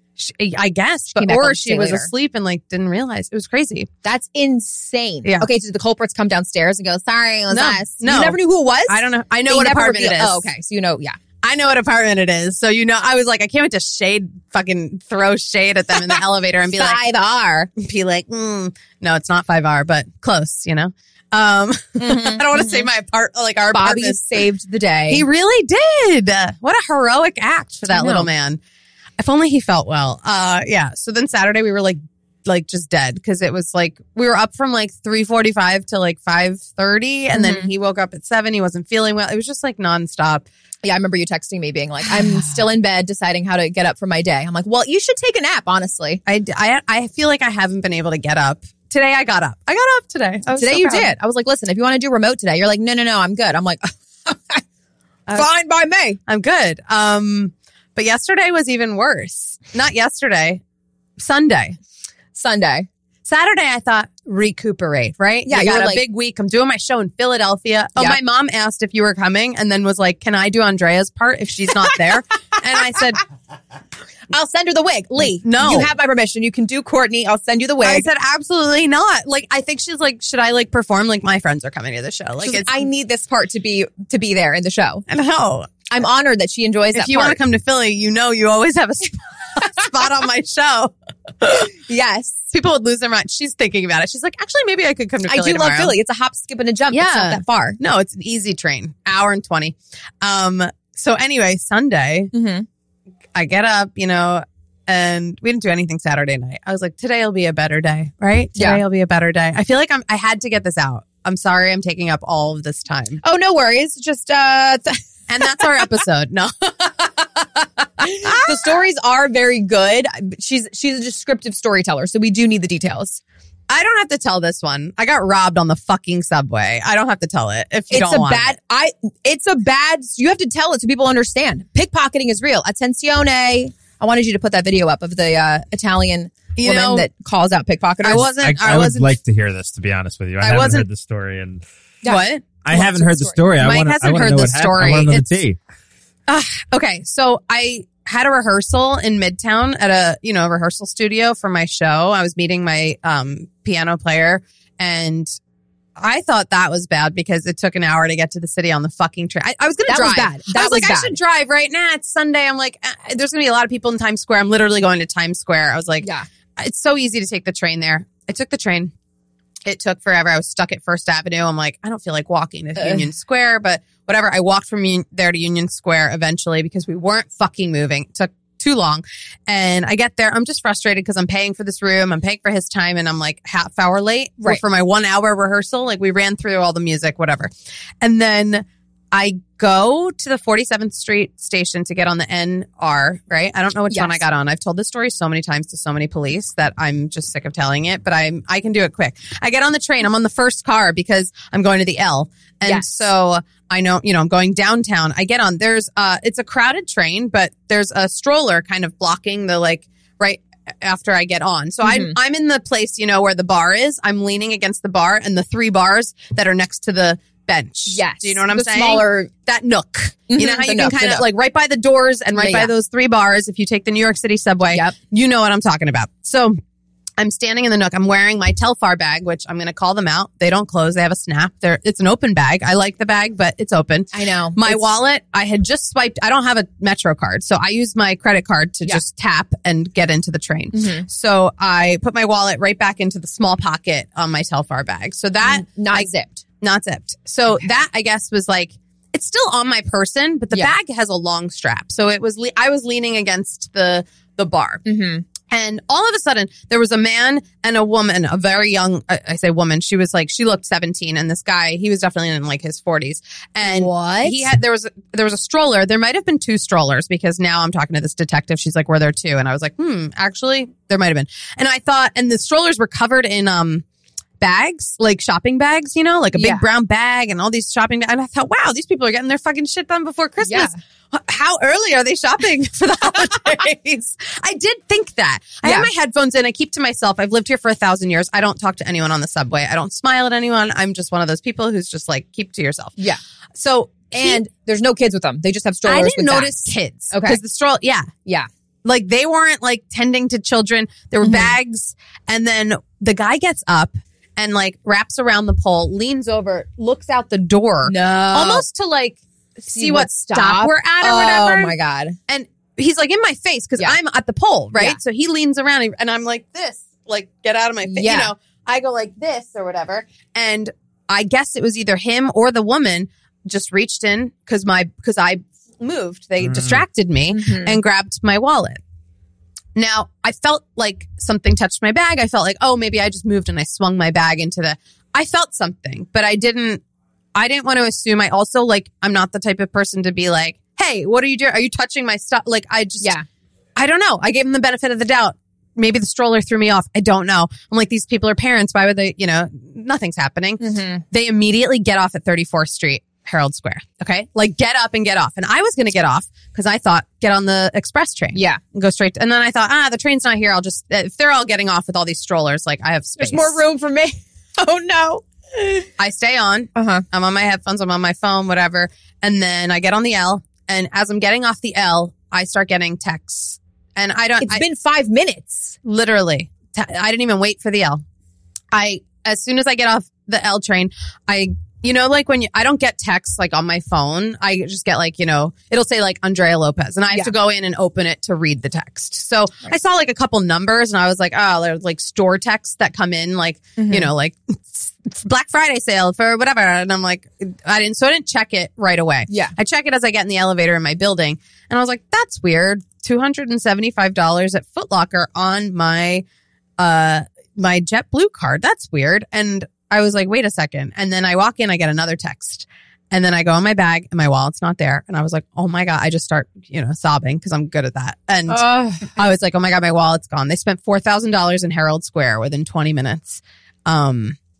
She, I guess. came But, back or on she day was later. asleep and like didn't realize. It was crazy. That's insane. Yeah. Okay, so the culprits come downstairs and go, sorry, it was No, us. no. You never knew who it was? I don't know. I They know what never apartment it is. revealed- Oh, okay. So you know, yeah. I know what apartment it is. So, you know, I was like, I can't wait to shade, fucking throw shade at them in the elevator and be like, Five R. be like, mm, no, it's not 5R, but close, you know? Um, I don't want to say my apart, like our Mm-hmm, Bobby apartment. saved the day. He really did. What a heroic act for I that know. little man. If only he felt well. Uh, yeah. So then Saturday we were like, like just dead because it was like we were up from like 3.45 to like 5.30 Mm-hmm. and then he woke up at 7 he wasn't feeling well it was just like nonstop yeah, I remember you texting me being like, I'm still in bed deciding how to get up for my day. I'm like, well, you should take a nap, honestly. I, I, I feel like i haven't been able to get up today i got up i got up today I was Today so you proud. did. I was like, listen, if you want to do remote today, you're like, no, no, no, I'm good. I'm like, fine by me. I'm good. Um, but yesterday was even worse. Not yesterday, Sunday. Sunday. Saturday, I thought recuperate, right? Yeah, I you got were a like- big week. I'm doing my show in Philadelphia. Oh, Yeah. my mom asked if you were coming, and then was like, "Can I do Andrea's part if she's not there?" and I said, I'll send her the wig. Lee, No. You have my permission. You can do Courtney. I'll send you the wig. "I said absolutely not." Like, I think she's like, "Should I like perform?" Like, my friends are coming to the show. Like, She's like, it's, I need this part to be to be there in the show. I know. I'm honored that she enjoys If that you want to part. come to Philly, you know you always have a sp- spot on my show. yes. People would lose their mind. She's thinking about it. She's like, actually, maybe I could come to I Philly. do love tomorrow." Philly. It's a hop, skip, and a jump. It's Yeah. not that far. No, it's an easy train, hour and 20. Um, so anyway, Sunday, Mm-hmm. I get up, you know, and we didn't do anything Saturday night. I was like, today will be a better day, right? Today Yeah. will be a better day. I feel like I'm, I had to get this out. I'm sorry I'm taking up all of this time. Oh, no worries. Just uh, th- And that's our episode. No. the stories are very good. She's she's a descriptive storyteller, so we do need the details. I don't have to tell this one. I got robbed on the fucking subway. I don't have to tell it if you it's don't a want bad. it. I. It's a bad. You have to tell it so people understand. Pickpocketing is real. Attenzione. I wanted you to put that video up of the uh, Italian You woman know, that calls out pickpocketers. I I, wasn't. I, I would wasn't. like to hear this, to be honest with you. I, haven't wasn't- heard the story, and Yeah. What? I haven't heard the story. I Mike want. hasn't I want heard to know the what happened. story. I want to know It's- the tea. Okay, so I had a rehearsal in Midtown at a you know rehearsal studio for my show. I was meeting my um, piano player, and I thought that was bad because it took an hour to get to the city on the fucking train. I, I was gonna That drive. was bad. That I was was, like, I bad. should drive right now. It's Sunday. I'm like, eh, there's gonna be a lot of people in Times Square. I'm literally going to Times Square. I was like, Yeah. it's so easy to take the train there. I took the train. It took forever. I was stuck at First Avenue. I'm like, I don't feel like walking to Ugh. Union Square, but whatever. I walked from Un- there to Union Square eventually because we weren't fucking moving. It took too long. And I get there. I'm just frustrated because I'm paying for this room. I'm paying for his time and I'm like half hour late Right. for my one hour rehearsal. Like we ran through all the music, whatever. And then I go to the 47th Street station to get on the NR, right? I don't know which Yes. one I got on. I've told this story so many times to so many police that I'm just sick of telling it, but I'm I can do it quick. I get on the train. I'm on the first car because I'm going to the L. And Yes. so I know, you know, I'm going downtown. I get on. There's uh it's a crowded train, but there's a stroller kind of blocking the like right after I get on. So Mm-hmm. I'm I'm in the place, you know, where the bar is. I'm leaning against the bar and the three bars that are next to the bench. Yes. Do you know what I'm the saying? Smaller. that nook. Mhm. You know The how you can nook, the kind of nook. like right by the doors and right Yeah, by yeah. those three bars. If you take the New York City subway, Yep. you know what I'm talking about. So I'm standing in the nook. I'm wearing my Telfar bag, which I'm going to call them out. They don't close. They have a snap. They're, it's an open bag. I like the bag, but it's open. I know. My It's- wallet, I had just swiped. I don't have a Metro card. So I use my credit card to Yeah. just tap and get into the train. Mm-hmm. So I put my wallet right back into the small pocket on my Telfar bag. So that Not I- zipped. not zipped. So that I guess was like it's still on my person, but the Yeah. bag has a long strap. So it was le- I was leaning against the the bar. Mm-hmm. And all of a sudden, there was a man and a woman, a very young, I I say woman, she was like, she looked 17. And this guy, he was definitely in like his 40s. And What? he had, there was, there was a stroller. There might have been two strollers because now I'm talking to this detective. She's like, were there two? And I was like, hmm, actually, there might have been. And I thought, and the strollers were covered in, um, bags, like shopping bags, you know, like a big Yeah. brown bag and all these shopping bags. And I thought, wow, these people are getting their fucking shit done before Christmas. H- How early are they shopping for the holidays? I did think that. I Yeah. have my headphones in. I keep to myself. I've lived here for a thousand years. I don't talk to anyone on the subway. I don't smile at anyone. I'm just one of those people who's just like, keep to yourself. Yeah. So, And there's no kids with them. They just have strollers. I with didn't notice bags. kids. Okay. Because the stroll, yeah. Yeah. Like they weren't like tending to children. There were Mm-hmm. bags. And then the guy gets up and like wraps around the pole, leans over, looks out the door. No. Almost to like see, what, stop, we're at or oh whatever. my god. And he's like in my face because Yeah. I'm at the pole, right? Yeah. So he leans around and I'm like this, like get out of my face. Yeah. You know, I go like this or whatever. And I guess it was either him or the woman just reached in because my because I moved. They Mm. distracted me and grabbed my wallet. Now, I felt like something touched my bag. I felt like, oh, maybe I just moved and I swung my bag into the I felt something, but I didn't I didn't want to assume. I also like I'm not the type of person to be like, "Hey, what are you doing? Are you touching my stuff?" Like I just Yeah. I don't know. I gave him the benefit of the doubt. Maybe the stroller threw me off. I don't know. I'm like, these people are parents. Why would they, you know, nothing's happening. Mm-hmm. They immediately get off at 34th Street, Herald Square. Okay. Like get up and get off. And I was going to get off because I thought, get on the express train. Yeah. And go straight. and then I thought, ah, the train's not here. I'll just, if they're all getting off with all these strollers, like I have space. There's more room for me. Oh no. I stay on. Uh huh. I'm on my headphones, I'm on my phone, whatever. And then I get on the L. And as I'm getting off the L, I start getting texts. And I don't, It's I- been five minutes. literally, t- I didn't even wait for the L. I, as soon as I get off the L train, I, you know, like when you, I don't get texts like on my phone, I just get like, you know, it'll say like Andrea Lopez and I have Yeah. to go in and open it to read the text. So I saw like a couple numbers and I was like, oh, there's like store texts that come in, like, you know, like Black Friday sale for whatever. And I'm like, I didn't, so I didn't check it right away. Yeah. I check it as I get in the elevator in my building. And I was like, that's weird. $275 at Foot Locker on my, uh, my JetBlue card. That's weird. And I was like, wait a second. And then I walk in, I get another text. And then I go in my bag and my wallet's not there. And I was like, oh my God. I just start, you know, sobbing because I'm good at that. Oh, And I was like, oh my God, my wallet's gone. They spent $4,000 in Herald Square within 20 minutes. Um,